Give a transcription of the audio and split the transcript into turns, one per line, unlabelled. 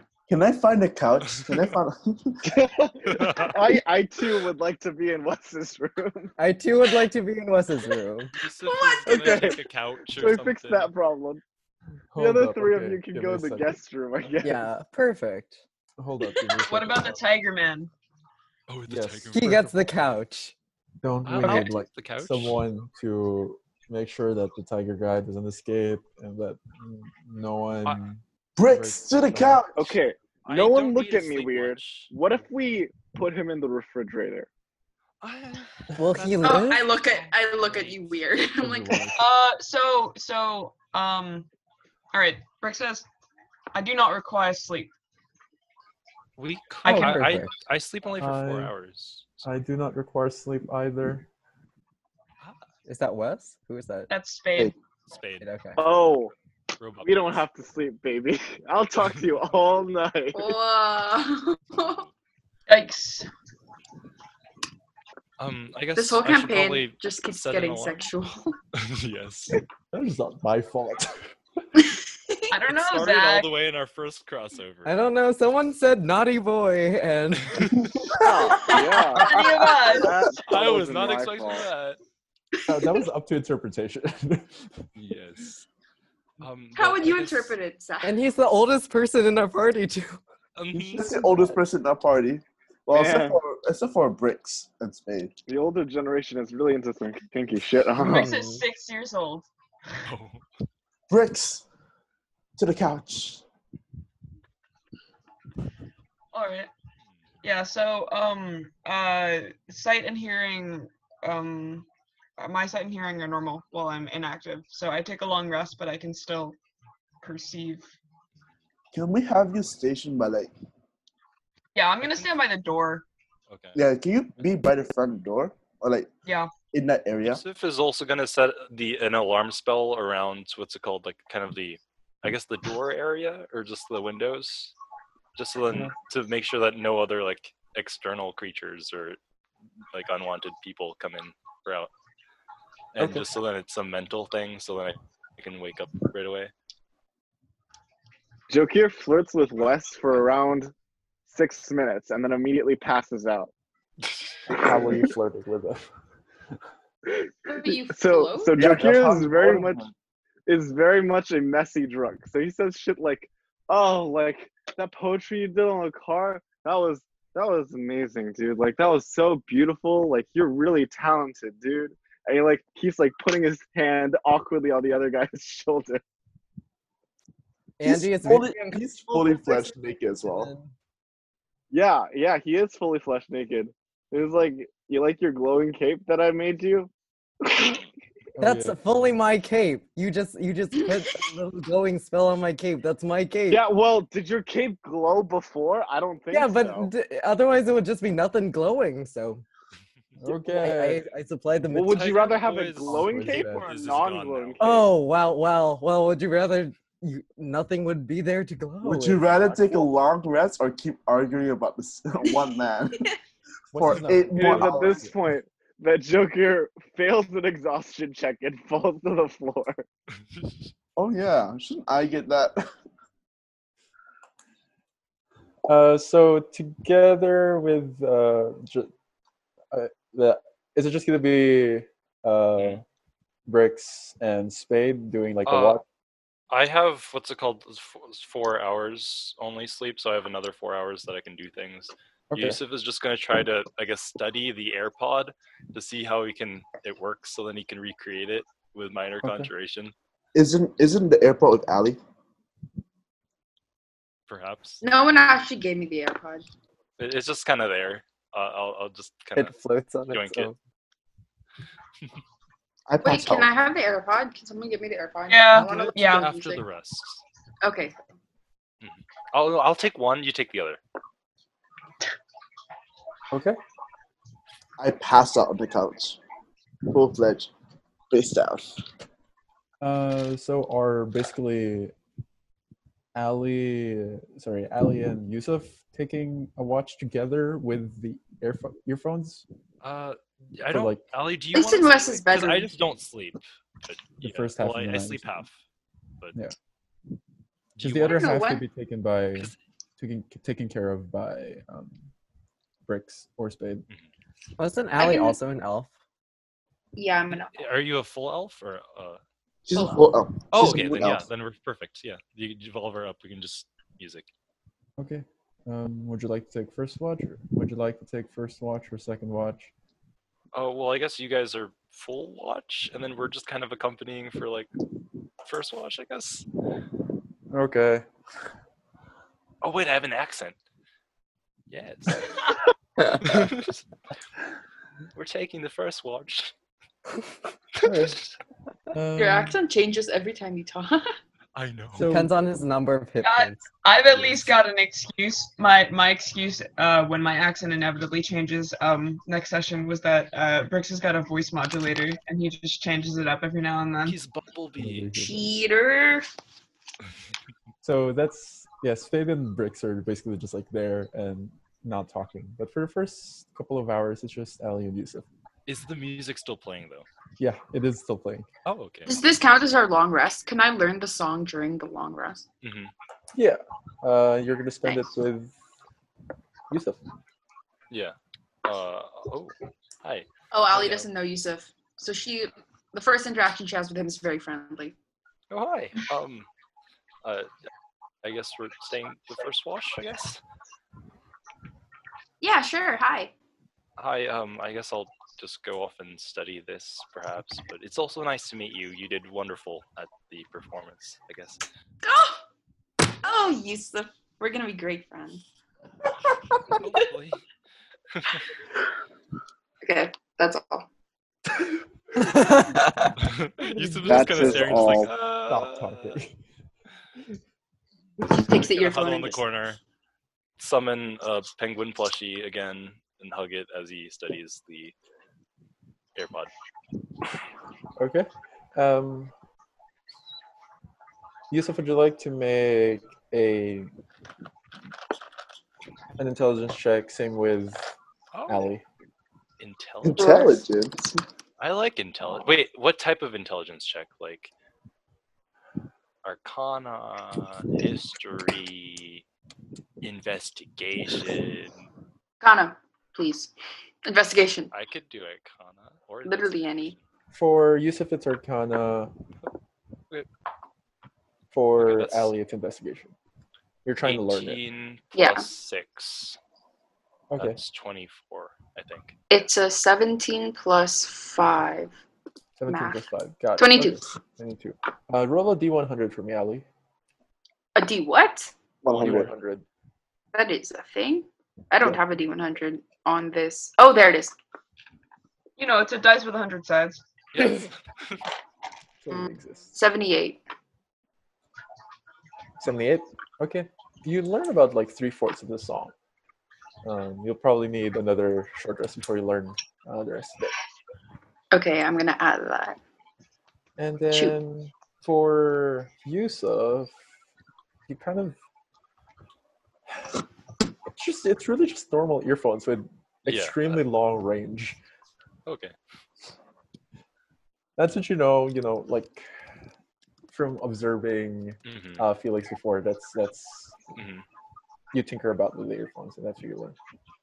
Can I find a couch? Can I find?
I I too would like to be in Wes's room.
I too would like to be in Wes's room.
Yusuf
What?
is gonna
Okay.
take a couch or
So we
something.
fix that problem.
Hold
the other
up,
three of
okay,
you can
give
go
me
in
a
the
second.
guest room, I guess.
Yeah, perfect.
Hold up. give me a
What
second.
about the Tiger Man?
Oh, the
Yes.
tiger.
He gets the couch.
Don't
I-
we
I'll
need
take
like
the couch.
someone to make sure that the tiger guy doesn't escape and that mm, no one
Bricks to the couch.
Okay.
I
No one
don't
look
need a
at me
sleep
weird.
watch.
What if we put him in the refrigerator?
I-
Will
that's
he
not-
live?
Oh, I look at I look at you weird. I'm like,
everyone.
Uh, so so um, all right. Brick says, I do not require sleep.
We could.
I
I,
can-
I, I,
Perfect.
sleep only for four
I-
hours. So
I do not require sleep either.
Is that Wes? Who is that?
That's Spade.
spade.
Okay.
Oh,
Robot
we don't
legs.
have to sleep, baby. I'll talk to you all night.
whoa.
Yikes.
Um, I guess
this whole
I should
campaign
probably-
just keeps
set an
getting
alarm.
sexual.
yes.
That is not my fault.
I don't
It
know,
started all
Zach.
the way in our first crossover.
I don't know. Someone said naughty boy, and
Oh, yeah.
Any of us.
That
I was
wasn't
not
my
expecting
fault.
that.
Uh, that was up to interpretation.
Yes. Um,
How would you interpret it, Zach?
and he's the oldest person in our party too.
He's
um,
just the oldest person at that party. Well, except
Man.
for except for bricks and spade.
The older generation is really into some kinky shit. Huh?
Bricks is six years old.
oh,
Bricks to the couch.
All right. Yeah, so um uh sight and hearing um uh, my sight and hearing are normal while I'm inactive. So I take a long rest but I can still perceive.
Can we have you stationed by like?
Yeah, I'm going to stand by the door.
Okay.
Yeah, can you be by the front door or like
Yeah.
in that area?
Yusuf is also gonna set the an alarm spell around what's it called, like kind of the, I guess the door area or just the windows, just so then to make sure that no other like external creatures or like unwanted people come in or out, and
Okay.
just so then it's a mental thing, so then I, I can wake up right away.
Jokir flirts with Wes for around six minutes and then immediately passes out.
How were you flirting with us?
you
so
float?
so
Yeah, that's how
Jokir is
I'm
very
holding
much
her.
is very much a messy drunk. So he says shit like, "Oh, like that poetry you did on the car, that was that was amazing, dude. Like that was so beautiful. Like you're really talented, dude." And he like he's like putting his hand awkwardly on the other guy's shoulder.
Angie is
he's fully,
very uncomfortable.
he's fully
for
flesh
six
naked as well.
minutes.
Yeah, yeah, he is fully flesh naked. It was like, "You like your glowing cape that I made you?"
Oh,
That's
yeah.
fully my cape. You just you just put a little glowing spell on my cape. That's my cape.
yeah. Well, did your cape glow before? I don't think.
Yeah, but
so.
d- otherwise it would just be nothing glowing. So
Okay.
I, I, I supplied the
Well,
material.
would you
Tiger
rather have a
Boy's
glowing
Boy's
cape
bed
or a
is- is gone
non-glowing
now.
cape?
Oh wow, wow, well, would you rather you, nothing would be there to glow?
Would you
It's
rather
not
take a
cool.
long rest or keep arguing about this one man
What's
for
his name?
eight
It
more
is at
hours?
this point that Joker fails an exhaustion check and falls to the floor.
Oh yeah, shouldn't I get that?
Uh, so together with uh, ju- uh, the, is it just gonna be uh, bricks and spade doing like a
Uh,
walk?
I have what's it called? It's f- it's Four hours only sleep, so I have another four hours that I can do things.
Okay.
Yusuf is just going to try to, I guess, study the AirPod to see how he can it works, so then he can recreate it with minor
Okay.
conjuration,
Isn't isn't the airport with Ali?
perhaps.
No one actually gave me the AirPod.
It, it's just kind of there. Uh, I'll, I'll just kind of.
It floats on
Joink
its
it.
own.
I
Wait,
passed
can I
out.
have the AirPod? Can someone give me the AirPod?
Yeah,
I want to listen
yeah.
to
After the
music.
rest,
Okay.
I'll I'll take one. You take the other.
Okay.
I passed out on the couch, full fledged. Based out.
Uh, so are basically Ali, sorry, Ali and Yusuf taking a watch together with the earpho- earphones?
Uh, I
For,
don't.
like-
Ali, do you?
It's
wanna
in Wes's
sleep? 'Cause I
bedroom.
just don't sleep. But, yeah,
first half
well,
of
I,
the
I
night.
sleep half. But
Yeah.
Do
Because
you
the
wanna-
other
I don't
half
know
could
what-
be taken by
'Cause-
taken taken care of by um, bricks or spade.
Wasn't Allie
can-
also an elf?
Yeah, I'm gonna.
Are you a full elf or? Uh...
She's a
Full
full elf.
Oh,
She's a
okay.
full
Then yeah,
elf.
then we're perfect. Yeah, you can evolve her up. We can just music.
Okay. Um, would you like to take first watch, or would you like to take first watch or second watch?
Oh well, I guess you guys are full watch, and then we're just kind of accompanying for like first watch, I guess.
Okay.
Oh wait, I have an accent. Yeah. It's... we're taking the first watch.
Um,
Your
Um,
accent changes every time you talk.
I know.
Um, So,
Depends on his number of hit
God.
points.
I've at least got an excuse. My my excuse uh, when my accent inevitably changes um, next session was that uh, Bricks has got a voice modulator and he just changes it up every now and then.
He's Bumblebee.
Cheater.
so that's yeah. Spade and bricks are basically just like there and not talking. But for the first couple of hours, it's just Ali and Yusuf.
Is the music still playing though?
Yeah, it is still playing.
Oh okay.
Does this count as our long rest? Can I learn the song during the long rest?
hmm
Yeah. Uh, you're gonna spend
Nice.
it with Yusuf.
Yeah. Uh oh. Hi.
Oh, Ali
yeah.
doesn't know Yusuf, so she. The first interaction she has with him is very friendly.
Oh hi. Um. Uh. I guess we're staying the first watch. I guess.
Yeah, sure. Hi.
Hi, um, I guess I'll just go off and study this, perhaps. But it's also nice to meet you. You did wonderful at the performance, I guess.
Oh, oh, Yusuf. We're gonna be great friends.
Hopefully.
Okay, that's all.
Yusuf is
That's
kind of
his
staring, just like,
all.
uh,
Stop talking.
He takes the
gonna huddle
earphone
in
and
the
just.
corner, summon a penguin plushie again, and hug it as he studies the AirPod.
Okay. Um, Yusuf, would you like to make a an intelligence check? Same with
Oh,
Ali.
intelligence.
Intelligence.
I like intelligence. Wait, what type of intelligence check? Like arcana, history, investigation.
Kana, please. Investigation.
I could do arcana or
Literally any.
For Yusuf, it's Arcana.
Okay.
For
Okay, that's-
Ali, it's Investigation. You're trying to learn it.
18
Yeah.
plus 6.
Okay.
That's 24, I think.
It's a 17 plus 5.
17
math.
plus 5. Got it.
22.
Okay, 22. Uh, roll a D100 for me, Ali.
A D what?
100.
D100.
That is a thing. I don't have a D100 on this. Oh, there it is.
You know, it's a dice with hundred sides.
Yes.
Totally exists.
78.
78 okay you learn about like three-fourths of the song um, you'll probably need another short rest before you learn uh, the rest of it
Okay, I'm going to add that.
and then
Shoot.
for yusuf you kind of it's just it's really just normal earphones with
Yeah, uh,
extremely long range
okay.
that's what you know you know like from observing
hmm
uh, felix before that's that's
hmm
you tinker about with the earphones and that's what you learn